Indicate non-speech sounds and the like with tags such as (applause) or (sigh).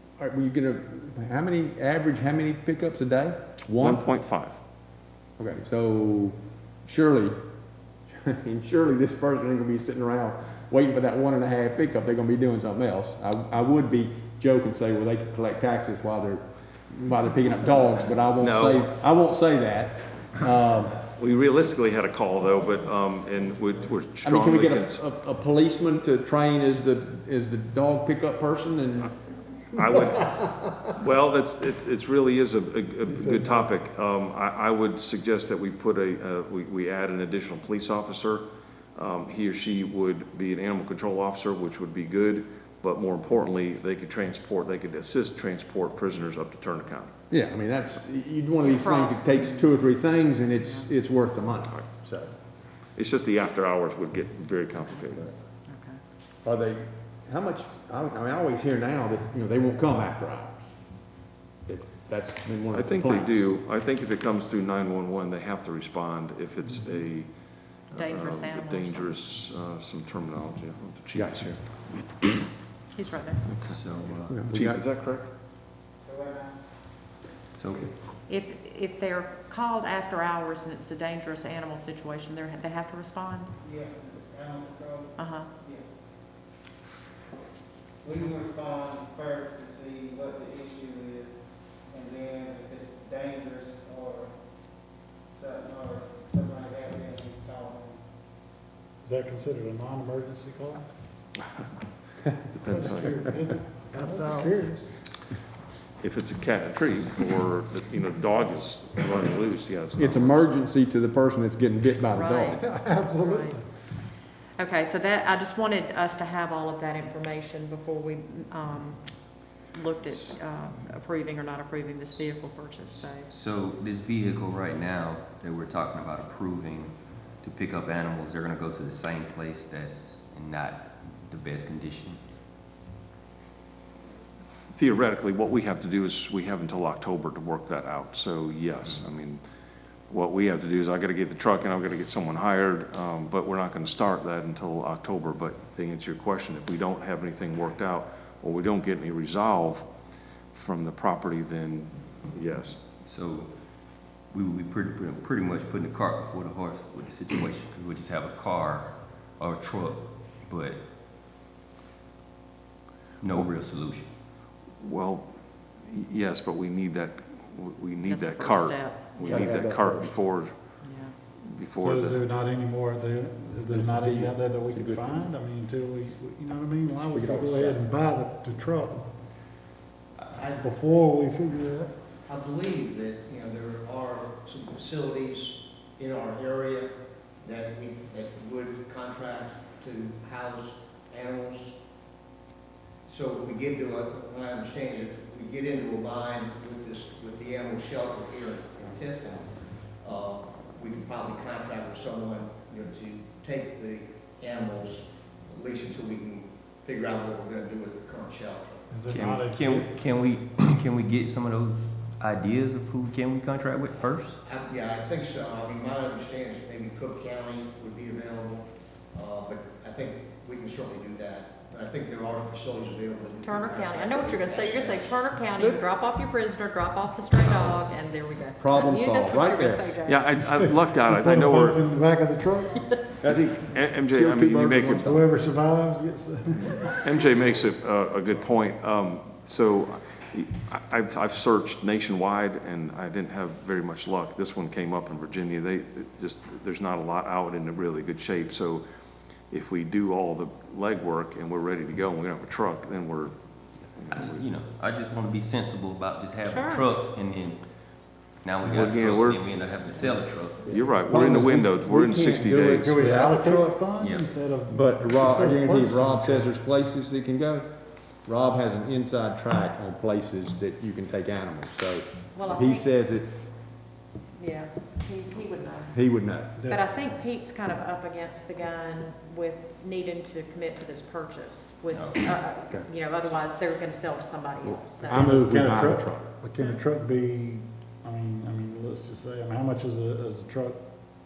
all right, were you gonna, how many, average, how many pickups a day? One point five. Okay, so surely, (laughs) I mean, surely this person ain't gonna be sitting around waiting for that one and a half pickup, they're gonna be doing something else. I, I would be joking, and say, well, they could collect taxes while they're, while they're picking up dogs, but I won't No. say, I won't say that. Um, We realistically had a call though, but, um, and we- we're I mean, can we strongly get a, against. a a policeman to train as the, as the dog pickup person and? I would, well, that's, it, it really is a, a, a good topic. Um, I, I would suggest that we put a, uh, we, we add an additional police officer. Um, he or she would be an animal control officer, which would be good, but more importantly, they could transport, they could assist transport prisoners up to Turner County. Yeah, I mean, that's, you'd one of these things, that takes two or three things and it's, it's worth the money, so. It's just the after hours would get very complicated. Are they, how much, I, I mean, I always hear now that, you know, they won't come after hours. That- That's been one I of the think they complaints. do. I think if it comes through 911, they have to respond if it's a. Dangerous uh, animal or Dangerous, uh, some terminology. I don't know if the chief is Gotcha. here. He's right there. So, uh, Yeah, we Chief, got- is that correct? so If, if they're called after hours and it's a dangerous animal situation, they're, they have to respond? Yeah, animal control, Uh-huh. yeah. We will respond first to see what the issue is, and then if it's dangerous or something, or something like that, then we call Is that considered a non-emergency call? Depends on, Is it? if it's a cat in a tree or, you know, dog is running loose, yeah. not- It's emergency to the person that's getting bit by the (laughs) Right. dog. Absolutely. Okay, so that, I just wanted us to have all of that information before we, um, looked at, uh, approving or not approving this vehicle purchase, so. so this vehicle right now that we're talking about approving to pick up animals, they're gonna go to the same place that's in not the best condition. Theoretically, what we have to do is, we have until October to work that out. So yes, I mean, what we have to do is I gotta get the truck and I've gotta get someone hired, um, but we're not gonna start that until October. But to answer your question, if we don't have anything worked out or we don't get any resolve from the property, then yes. So we would be pretty, pretty- pretty much putting the cart before the horse with the situation, 'cause we just have a car or a truck, but no real solution. Well, y- yes, but we need that, we- we need that's the that first cart. step. We Gotta need have that that cart first. before, Yeah. before So is the, there not any more, there, there's not any out there that we can find? I mean, until we, you know what I mean? Why would we go ahead and buy the, the truck before we figure it out? I believe that, you know, there are some facilities in our area that we, that would contract to house animals. So if we get to, a- what I understand is, if we get into a bind with this, with the animal shelter here in Tiffin, uh, we could probably contract with someone, you know, to take the animals, at least until we can figure out what we're gonna do with the current shelter. Is it not Can, a? can, can we, can we get some of those ideas of who can we contract with first? I- Yeah, I think so. I mean, my understanding is maybe Cook County would be available, uh, but I think we can certainly do that. But I think there are facilities available. that we can Turner contact. County, I know what you're gonna say, you're gonna say Turner County, drop off your prisoner, drop off the stray dog, and there we go. Problem You- that's solved, what right you were there. gonna say, Jay. yeah, I, I lucked out. I- I Put a know bump where, In the back of the truck, I think M- MJ, I Kill two mean, you birds make a, with one whoever survives gets the. MJ makes a, a- a good point. Um, So I- I've, I've searched nationwide and I didn't have very much luck. This one came up in Virginia. They, it just, there's not a lot out in really good shape. So if we do all the legwork and we're ready to go and we're gonna have a truck, then we're, I just- You know, I just wanna be sensible about just having a Sure. truck and then, now we Well, got a again, truck we're- and we end up having to sell a truck. you're right, we're in the window, we're in We can't sixty do it. days. Can we Yeah. allocate funds Yeah. instead of? But Rob, I instead of guarantee purchasing Rob a says truck? there's places he can go. Rob has an inside track on places that you can take animals, so Well, I if he think- says it, Yeah, he, he would know. he would know. Yeah. But I think Pete's kind of up against the gun with needing to commit to this purchase with, Oh, uh, Okay. you know, otherwise they're gonna sell to somebody else, I so. move we Can a buy the truck- truck. But can a truck be, I mean, I mean, let's just say, I mean, how much is a, is a truck?